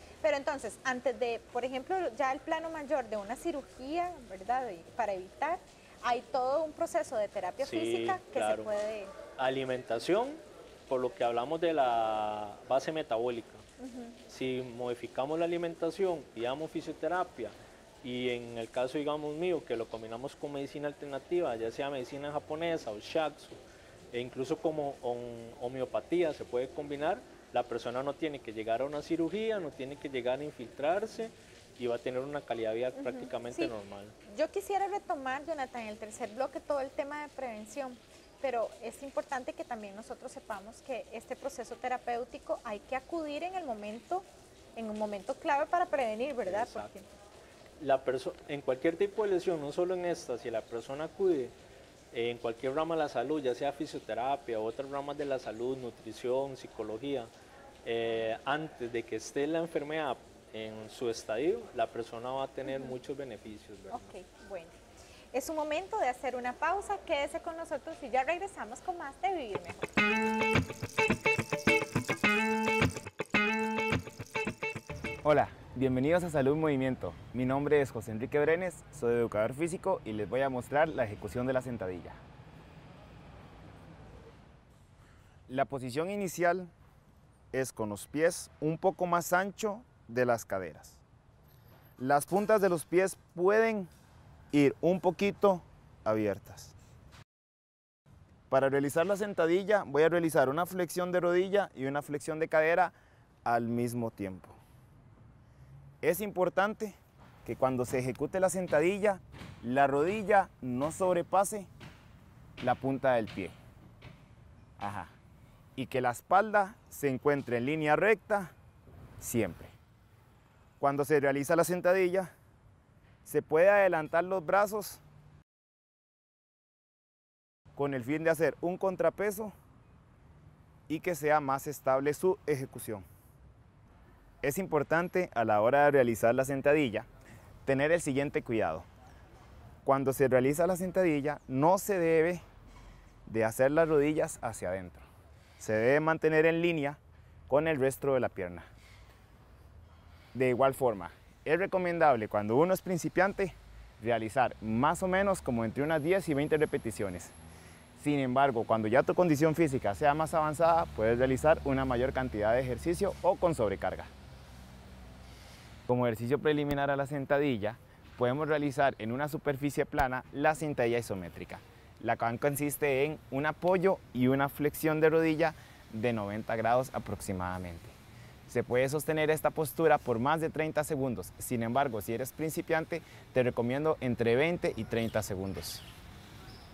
Pero entonces, antes de, por ejemplo, ya el plano mayor de una cirugía, ¿verdad? Para evitar, hay todo un proceso de terapia física que se puede... Alimentación, por lo que hablamos de la base metabólica si modificamos la alimentación y damos fisioterapia, y en el caso, digamos, mío, que lo combinamos con medicina alternativa, ya sea medicina japonesa o shiatsu, e incluso como homeopatía se puede combinar, la persona no tiene que llegar a una cirugía, no tiene que llegar a infiltrarse y va a tener una calidad de vida prácticamente normal. Yo quisiera retomar, Jonathan, en el tercer bloque todo el tema de prevención pero es importante que también nosotros sepamos que este proceso terapéutico hay que acudir en el momento, en un momento clave para prevenir, ¿verdad? Porque... La en cualquier tipo de lesión, no solo en esta, si la persona acude en cualquier rama de la salud, ya sea fisioterapia otras ramas de la salud, nutrición, psicología, eh, antes de que esté la enfermedad en su estadio, la persona va a tener muchos beneficios. ¿verdad? Ok, bueno. Es un momento de hacer una pausa, quédese con nosotros y ya regresamos con más de Vivir Mejor. Hola, bienvenidos a Salud Movimiento. Mi nombre es José Enrique Brenes, soy educador físico y les voy a mostrar la ejecución de la sentadilla. La posición inicial es con los pies un poco más ancho de las caderas. Las puntas de los pies pueden ir un poquito abiertas. Para realizar la sentadilla voy a realizar una flexión de rodilla y una flexión de cadera al mismo tiempo. Es importante que cuando se ejecute la sentadilla, la rodilla no sobrepase la punta del pie. Ajá. Y que la espalda se encuentre en línea recta siempre. Cuando se realiza la sentadilla, se puede adelantar los brazos con el fin de hacer un contrapeso y que sea más estable su ejecución. Es importante a la hora de realizar la sentadilla tener el siguiente cuidado. Cuando se realiza la sentadilla no se debe de hacer las rodillas hacia adentro. Se debe mantener en línea con el resto de la pierna. De igual forma, es recomendable cuando uno es principiante realizar más o menos como entre unas 10 y 20 repeticiones. Sin embargo, cuando ya tu condición física sea más avanzada, puedes realizar una mayor cantidad de ejercicio o con sobrecarga. Como ejercicio preliminar a la sentadilla, podemos realizar en una superficie plana la sentadilla isométrica, la cual consiste en un apoyo y una flexión de rodilla de 90 grados aproximadamente. Se puede sostener esta postura por más de 30 segundos. Sin embargo, si eres principiante, te recomiendo entre 20 y 30 segundos.